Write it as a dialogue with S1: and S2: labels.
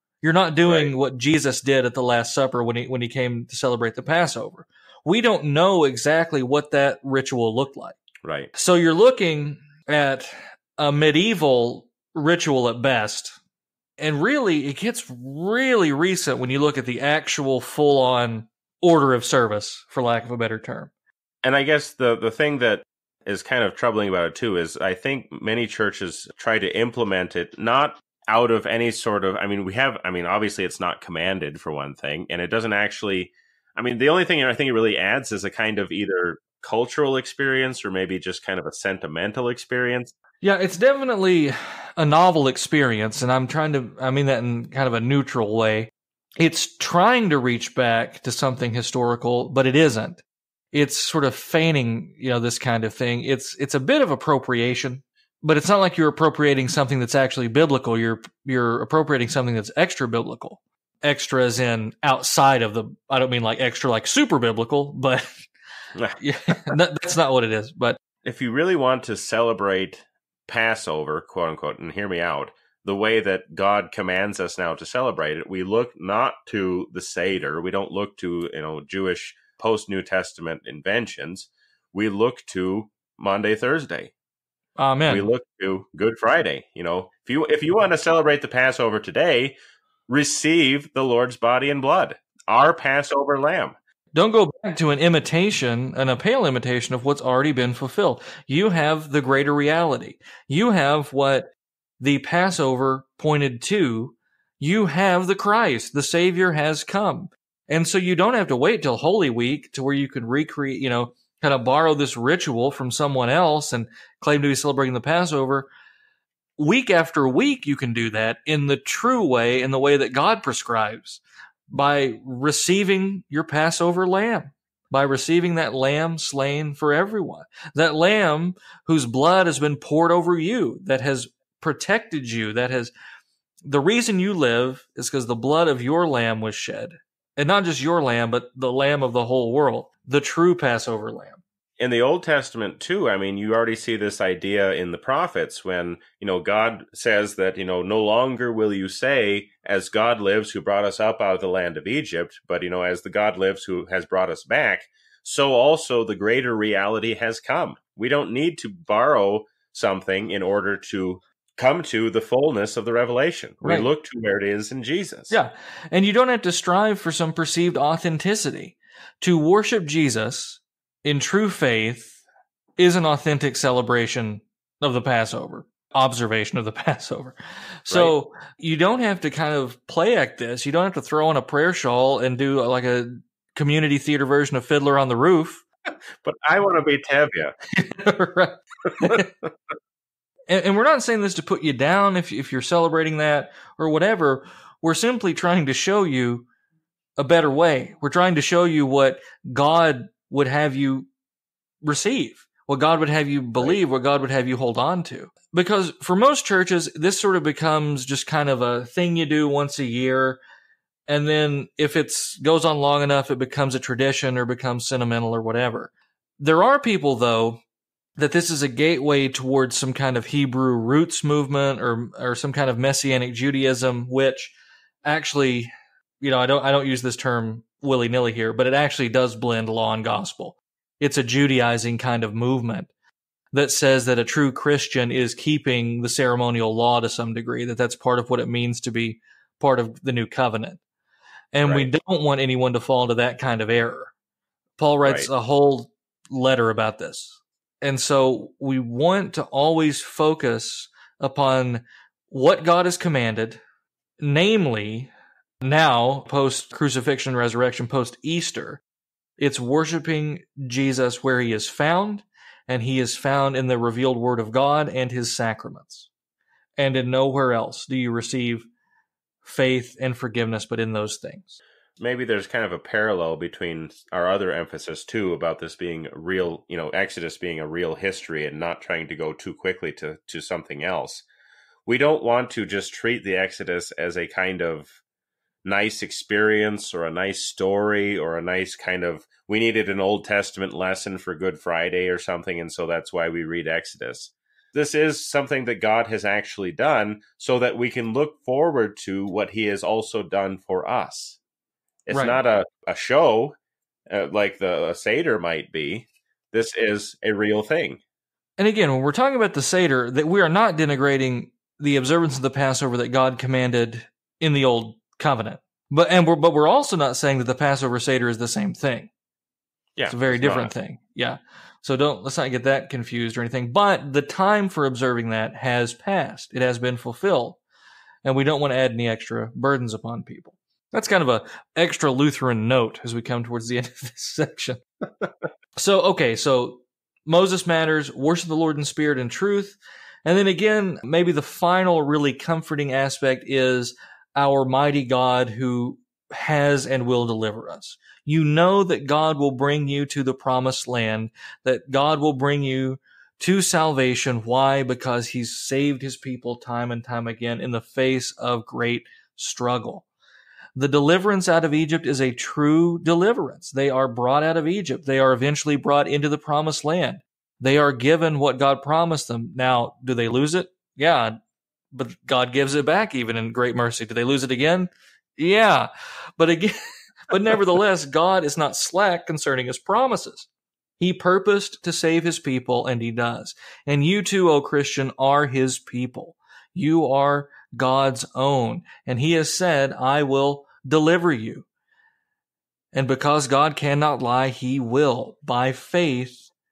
S1: You're not doing right. what Jesus did at the Last Supper when he when he came to celebrate the Passover we don't know exactly what that ritual looked like.
S2: Right.
S1: So you're looking at a medieval ritual at best. And really, it gets really recent when you look at the actual full on order of service, for lack of a better term.
S2: And I guess the, the thing that is kind of troubling about it too is I think many churches try to implement it not out of any sort of, I mean, we have, I mean, obviously it's not commanded for one thing, and it doesn't actually I mean, the only thing I think it really adds is a kind of either cultural experience or maybe just kind of a sentimental experience.
S1: Yeah, it's definitely a novel experience, and I'm trying to, I mean that in kind of a neutral way. It's trying to reach back to something historical, but it isn't. It's sort of feigning, you know, this kind of thing. It's it's a bit of appropriation, but it's not like you're appropriating something that's actually biblical. You're you're appropriating something that's extra biblical extras in outside of the I don't mean like extra like super biblical, but yeah, that's not what it is. But
S2: if you really want to celebrate Passover, quote unquote, and hear me out, the way that God commands us now to celebrate it, we look not to the Seder, we don't look to, you know, Jewish post New Testament inventions. We look to Maundy Thursday.
S1: Amen.
S2: We look to Good Friday. You know, if you if you want to celebrate the Passover today, receive the Lord's body and blood, our Passover lamb.
S1: Don't go back to an imitation, and a pale imitation of what's already been fulfilled. You have the greater reality. You have what the Passover pointed to. You have the Christ. The Savior has come. And so you don't have to wait till Holy Week to where you can recreate, you know, kind of borrow this ritual from someone else and claim to be celebrating the Passover week after week, you can do that in the true way, in the way that God prescribes, by receiving your Passover lamb, by receiving that lamb slain for everyone, that lamb whose blood has been poured over you, that has protected you, that has the reason you live is because the blood of your lamb was shed. And not just your lamb, but the lamb of the whole world, the true Passover lamb
S2: in the Old Testament too, I mean, you already see this idea in the prophets when, you know, God says that, you know, no longer will you say, as God lives who brought us up out of the land of Egypt, but, you know, as the God lives who has brought us back, so also the greater reality has come. We don't need to borrow something in order to come to the fullness of the revelation. Right. We look to where it is in Jesus.
S1: Yeah. And you don't have to strive for some perceived authenticity. To worship Jesus in true faith is an authentic celebration of the Passover, observation of the Passover. So right. you don't have to kind of play act this. You don't have to throw on a prayer shawl and do uh, like a community theater version of Fiddler on the Roof.
S2: but I want to be Tevye.
S1: and, and we're not saying this to put you down if if you're celebrating that or whatever. We're simply trying to show you a better way. We're trying to show you what God would have you receive, what God would have you believe, what God would have you hold on to. Because for most churches, this sort of becomes just kind of a thing you do once a year. And then if it goes on long enough, it becomes a tradition or becomes sentimental or whatever. There are people, though, that this is a gateway towards some kind of Hebrew roots movement or or some kind of messianic Judaism, which actually, you know, I don't I don't use this term willy nilly here, but it actually does blend law and gospel. It's a Judaizing kind of movement that says that a true Christian is keeping the ceremonial law to some degree, that that's part of what it means to be part of the new covenant. And right. we don't want anyone to fall into that kind of error. Paul writes right. a whole letter about this. And so we want to always focus upon what God has commanded, namely, now, post crucifixion, resurrection, post Easter, it's worshiping Jesus where he is found, and he is found in the revealed word of God and his sacraments. And in nowhere else do you receive faith and forgiveness but in those things
S2: maybe there's kind of a parallel between our other emphasis too about this being real, you know, Exodus being a real history and not trying to go too quickly to to something else. We don't want to just treat the Exodus as a kind of nice experience or a nice story or a nice kind of we needed an Old Testament lesson for Good Friday or something and so that's why we read Exodus. This is something that God has actually done so that we can look forward to what he has also done for us it's right. not a, a show uh, like the Seder might be. This is a real thing.
S1: And again, when we're talking about the Seder, that we are not denigrating the observance of the Passover that God commanded in the Old Covenant. But and we're but we're also not saying that the Passover Seder is the same thing. Yeah, it's a very it's different not. thing. Yeah. So don't let's not get that confused or anything. But the time for observing that has passed. It has been fulfilled. And we don't want to add any extra burdens upon people. That's kind of a extra Lutheran note as we come towards the end of this section. so, okay, so Moses matters, worship the Lord in spirit and truth. And then again, maybe the final really comforting aspect is our mighty God who has and will deliver us. You know that God will bring you to the promised land, that God will bring you to salvation. Why? Because he's saved his people time and time again in the face of great struggle. The deliverance out of Egypt is a true deliverance. They are brought out of Egypt. They are eventually brought into the promised land. They are given what God promised them. Now, do they lose it? Yeah, but God gives it back even in great mercy. Do they lose it again? Yeah, but again, but nevertheless, God is not slack concerning his promises. He purposed to save his people, and he does. And you too, O Christian, are his people. You are God's own. And he has said, I will deliver you. And because God cannot lie, he will by faith